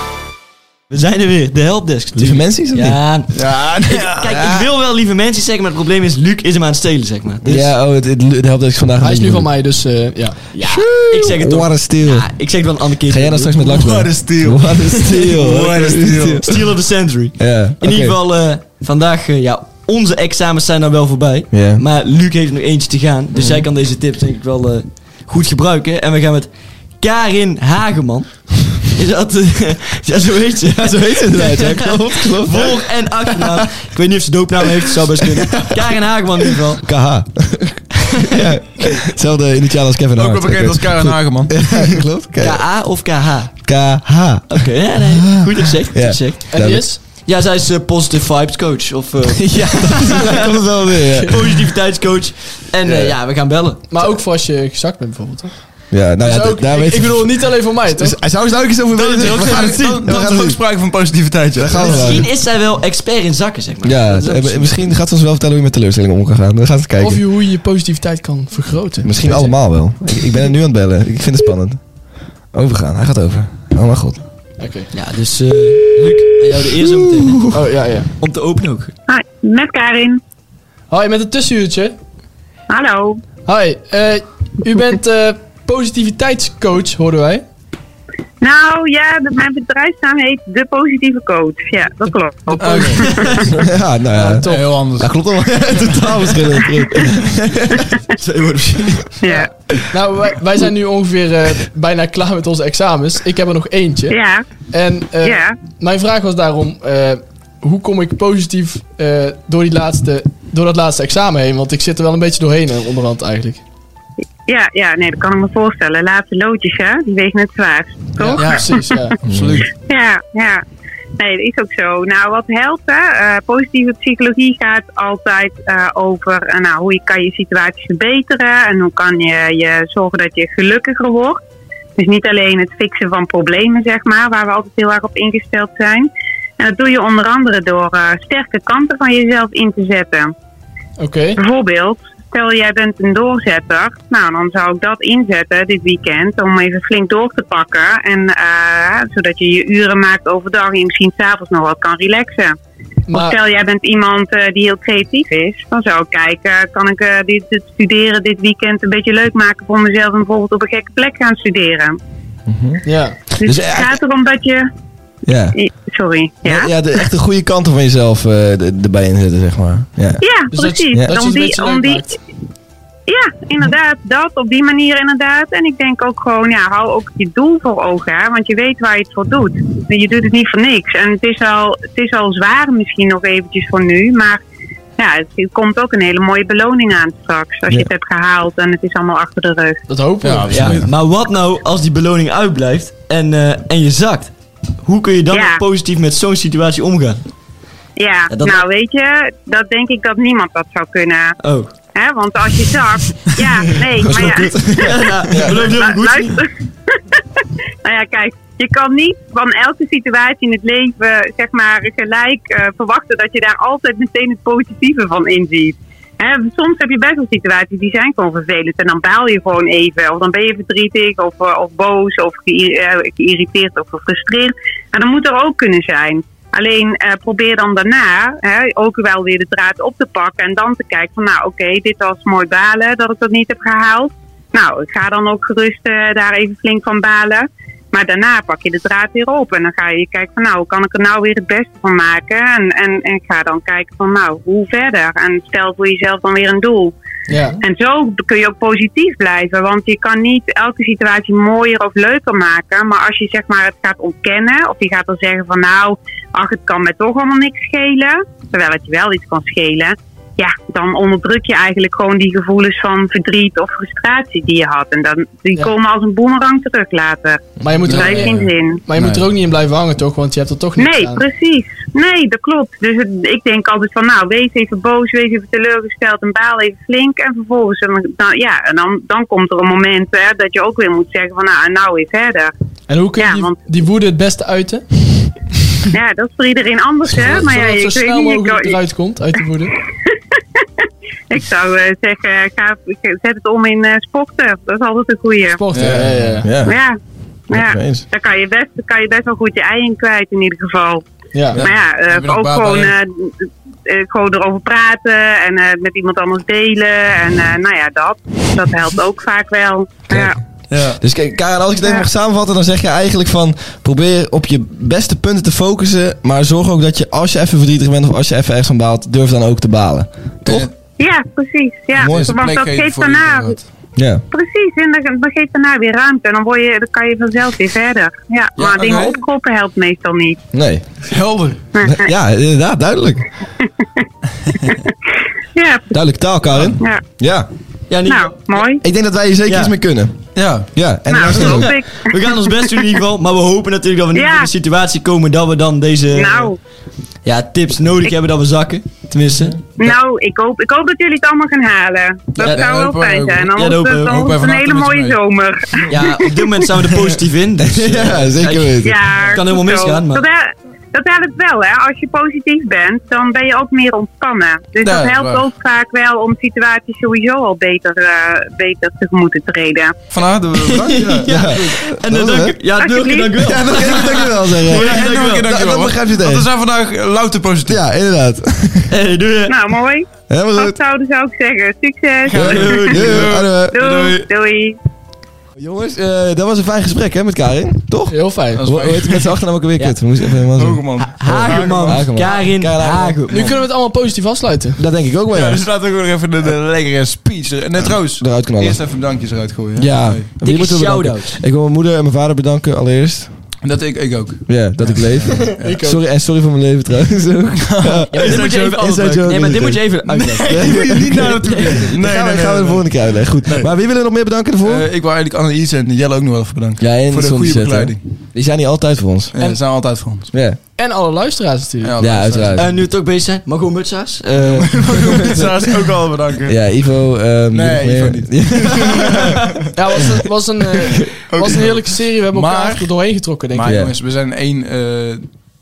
We zijn er weer, de helpdesk. Lieve mensen is het niet? Ja, Ah, Ja, kijk, ik wil wel lieve mensen zeggen, maar het probleem is, Luc is hem aan het stelen, zeg maar. Dus, ja oh, het, het, het helpt dat ik vandaag... Hij is een nu beetje van mij, dus eh, ja. ja, ik zeg bedoel. het toch. What a steal. Ja, ik zeg het wel een andere keer. Ga jij dan straks met Laks bellen? What a steal. What a steal. What a steal. Steal of the century. Ja, In ieder geval, eh, vandaag, eh, ja, onze examens zijn dan wel voorbij. Ja. Maar Luc heeft nog eentje te gaan. Dus zij kan deze tips denk ik wel eh, goed gebruiken. En we gaan met Karin Hageman. Is dat... eh, ja, zo heet ze. Ja, zo heet ze inderdaad. Ja, klopt, klopt. Voor- en achternaam. Ik weet niet of ze doopnaam heeft. Zou best kunnen. Karin Hageman in ieder geval. KH. ja, hetzelfde initiaal als Kevin Ook Hart. wel bekend als Karen Hageman. KH. Klopt. K- KA of KH? KH. Oké, ja, nee. goed gezegd. Goed Ja. gezegd. En die is? Ja, zij is eh, positive vibes coach. Of eh, Ja, dat is- daar komt het wel weer. Ja, positiviteitscoach. En eh, ja, we gaan bellen. Maar ook voor als je gezakt bent bijvoorbeeld. hè? ja nou ja, Dus d- ook, daar ik, weet ik bedoel, niet alleen voor mij, Dus, toch? hij zou eens daar ook eens over Dat willen is er zeggen. ook, We gaan het zien. We dan, dan gaan is er het ook zien. sprake van positiviteit. Ja. Daar gaan we Misschien naar. is zij wel expert in zakken, zeg maar. Ja, Dat is ook eh, zo. misschien gaat ze ons wel vertellen hoe je met teleurstellingen om kan gaan. We gaan eens kijken. Of je, hoe je je positiviteit kan vergroten. Misschien Weet je. allemaal wel. Ik, ik ben er nu aan het bellen. Ik vind het spannend. Overgaan. Hij gaat over. Oh mijn god. Oké. Ja, dus eh Luc, aan jou de eer zo meteen. hè. Oh, ja, ja. Om te openen ook. Hi, met Karin. Hoi, met een tussenuurtje. Hallo. Hoi, eh, u bent eh, positiviteitscoach, hoorden wij. Nou ja, de- mijn bedrijfsnaam heet De Positieve Coach. Ja, dat klopt. Oh, Ja, nou ja. Top. Heel anders. Dat klopt allemaal. Totaal verschillend. Twee woorden Ja. Nou, wij, wij zijn nu ongeveer eh, bijna klaar met onze examens. Ik heb er nog eentje. Ja. En eh, Ja. mijn vraag was daarom, eh, hoe kom ik positief eh, door, die laatste, door dat laatste examen heen? Want ik zit er wel een beetje doorheen eh, onderhand eigenlijk. Ja, ja, nee, dat kan ik me voorstellen. Laatste loodjes, hè? Die wegen het zwaarst. Toch? Ja, precies. Ja. Absoluut. Ja, ja. Nee, dat is ook zo. Nou, wat helpt, hè? Eh, positieve psychologie gaat altijd eh, over eh, nou, hoe je kan je situatie verbeteren en hoe kan je, je zorgen dat je gelukkiger wordt. Dus niet alleen het fixen van problemen, zeg maar, waar we altijd heel erg op ingesteld zijn. En dat doe je onder andere door eh, sterke kanten van jezelf in te zetten. Oké. Bijvoorbeeld, stel jij bent een doorzetter. Nou, dan zou ik dat inzetten dit weekend om even flink door te pakken. En eh, zodat je je uren maakt overdag en je misschien s'avonds nog wat kan relaxen. Of Maar, stel jij bent iemand eh, die heel creatief is. Dan zou ik kijken, kan ik eh, dit, dit studeren dit weekend een beetje leuk maken voor mezelf. En bijvoorbeeld op een gekke plek gaan studeren. ja. Dus, Dus het eh, eigenlijk- gaat erom dat je... Ja. Sorry, ja? Ja, de echte goede kanten van jezelf eh, er- erbij inzetten, zeg maar. Ja. Ja, Dus dat- precies. dat je het om een die, beetje om leuk die, maakt. ja, inderdaad. Dat op die manier inderdaad. En ik denk ook gewoon, ja, hou ook je doel voor ogen. Hè, want je weet waar je het voor doet. Je doet het niet voor niks. En het is al, het is al zwaar misschien nog eventjes voor nu. Maar ja, het- er komt ook een hele mooie beloning aan straks. Als je Ja. het hebt gehaald en het is allemaal achter de rug. Dat hopen we. Ja, Ja, absoluut. maar wat nou als die beloning uitblijft en, eh, en je zakt? Hoe kun je dan Ja. nog positief met zo'n situatie omgaan? Ja, Ja, dat- nou weet je, dat denk ik dat niemand dat zou kunnen. Oh. Hè, want als je zakt, ja, nee, maar ja, Ja, beloof je dat Lu- goed? luister. nou ja, kijk. Je kan niet van elke situatie in het leven, zeg maar, gelijk eh, verwachten dat je daar altijd meteen het positieve van inziet. Hè, soms heb je best wel situaties die zijn gewoon vervelend en dan baal je gewoon even. Of dan ben je verdrietig of, eh, of boos of geïr- eh, geïrriteerd of gefrustreerd. En dat moet er ook kunnen zijn. Alleen eh, probeer dan daarna hè, ook wel weer de draad op te pakken en dan te kijken van nou oké, dit was mooi balen dat ik dat niet heb gehaald. Nou, ik ga dan ook gerust eh, daar even flink van balen. Maar daarna pak je de draad weer op en dan ga je kijken van nou, hoe kan ik er nou weer het beste van maken? En, en, en ik ga dan kijken van nou, hoe verder? En stel voor jezelf dan weer een doel. Ja. En zo kun je ook positief blijven, want je kan niet elke situatie mooier of leuker maken. Maar als je zeg maar het gaat ontkennen of je gaat dan zeggen van nou, ach het kan me toch allemaal niks schelen. Terwijl het je wel iets kan schelen. Ja, dan onderdruk je eigenlijk gewoon die gevoelens van verdriet of frustratie die je had. En dan, die Ja. komen als een boemerang terug later. Maar je moet er Dat ook heeft niet, geen zin. maar je moet er Nee. ook niet in blijven hangen, toch? Want je hebt er toch niet Nee, precies. Nee, dat klopt. Dus het- ik denk altijd van, nou, wees even boos, wees even teleurgesteld en baal even flink. En vervolgens, dan, dan- ja, en dan, dan komt er een moment hè, dat je ook weer moet zeggen van, nou, en nou weer verder. En hoe kun je Ja, die, want- die woede het beste uiten? Ja, dat is voor iedereen anders, hè. Maar ja, Zodat het zo ik weet snel niet, mogelijk ik, eruit komt, uit de woede. ik zou eh, zeggen, ga, zet het om in eh, sporten. Dat is altijd een goeie. Sport, ja. ja, ja, ja. Ja. Ja, Maar het mee ja, eens. daar kan je, best, daar kan je best wel goed je ei in kwijt in ieder geval. Ja. Maar ja, eh, hebben nog ook baat bij, gewoon, hè? eh, eh, gewoon erover praten en eh, met iemand anders delen. En eh, nou ja, dat. Dat helpt ook vaak wel. Ja. Ja. Dus kijk, Karen, als ik het even Ja. mag samenvatten, dan zeg je eigenlijk van... probeer op je beste punten te focussen... maar zorg ook dat je als je even verdrietig bent of als je even ergens van baalt... durf dan ook te balen. Toch? ja, precies. Ja. Mooi, Is een Want plek dat geven geeft voor je daarna, inderdaad. Ja. precies, en dan, dan geeft daarna weer ruimte. En dan, word je, dan kan je vanzelf weer verder. Ja, maar oké. dingen opkroppen helpt meestal niet. Nee. Helder. Ja, inderdaad, duidelijk. Ja, Duidelijk taal, Karin. ja. Ja. Ja, Nico. nou, mooi. Ik denk dat wij hier zeker Ja. iets mee kunnen. Ja. Ja, en de Nou, rest dat ook. hoop ik. We gaan ons best doen in ieder geval, maar we hopen natuurlijk dat we niet Ja. in de situatie komen dat we dan deze Nou, ja, tips nodig hebben dat we zakken. Tenminste. nou ik, hoop, ik hoop dat jullie het allemaal gaan halen. Dat Ja, dat zou wel hopen we fijn ook. zijn. Ja, Dan wordt dat hopen het we. dan Hopen wordt het we een hele vanaf mooie met je zomer. Ja, op dit moment staan we er positief in. Dus, eh, Ja, zeker kijk, weten. Ja, Kan helemaal goed zo. misgaan, maar- Dat, hel- dat helpt wel, hè. Als je positief bent, dan ben je ook meer ontspannen. Dus Ja, dat dat is helpt waar. ook vaak wel om situaties sowieso al beter, eh, beter tegemoet te treden. Van harte bedankt. Ja. Ja. En dan Dat is dank, ja, Durk, dank u wel. Ja, nog even dankjewel zeggen. En nog een keer Dat- dankjewel. dat begrijp je het Want we eens. zijn vandaag eh, louter positief. Ja, inderdaad. Hey, eh. doei. Nou, mooi. Helemaal goed. Vasthouden zou ik zeggen. Succes. Doei, doei. Hallo. Doei. Doei. Jongens, eh, dat was een fijn gesprek hè, met Karin, toch? Heel fijn. Dat is Hoe hoe heet die met zijn achternaam ook alweer? Kut, we moesten even helemaal zo. Hogeman. Hageman, Hageman. Karin Karin Hageman. Nu kunnen we het allemaal positief afsluiten. Dat denk ik ook wel, Ja, ja. dus laten we ook nog even de, de lekkere speech er- En net trouwens, Eruit knallen. eerst even dankjes eruit gooien. hè? Ja, Nee. wie moeten we bedanken? shout-out. Ik wil mijn moeder en mijn vader bedanken allereerst. Dat ik, ik ook. Ja, dat ik leef. Ik ook. Sorry, en sorry voor mijn leven trouwens ook. Ja, maar dit moet je even Inside joke, uitleggen. Nee, maar dit inside moet je even uitleggen. Nee, nee, Niet naar naartoe. Nee, nee, gaan we, nee, gaan we nee. de volgende keer uitleggen. Goed. Maar wie willen we nog meer bedanken ervoor? Eh, ik wil eigenlijk Annelies en Jelle ook nog wel even bedanken. ja, en voor de Sonny goede Zet, hè. begeleiding. Die zijn niet altijd voor ons. Ja, ze zijn altijd voor ons. Ja, En alle luisteraars natuurlijk. Ja, ja uiteraard. En Eh, nu we toch bezig zijn, Margot Mutsaars. eh, Pizza's ook al bedanken. Ja, Ivo. ehm, Nee, wie nog Ivo meer? Ja, was, een- was, een, eh, was een heerlijke serie. We hebben elkaar Maar- er doorheen getrokken, denk ik. Maar Ja. jongens, we zijn één eh,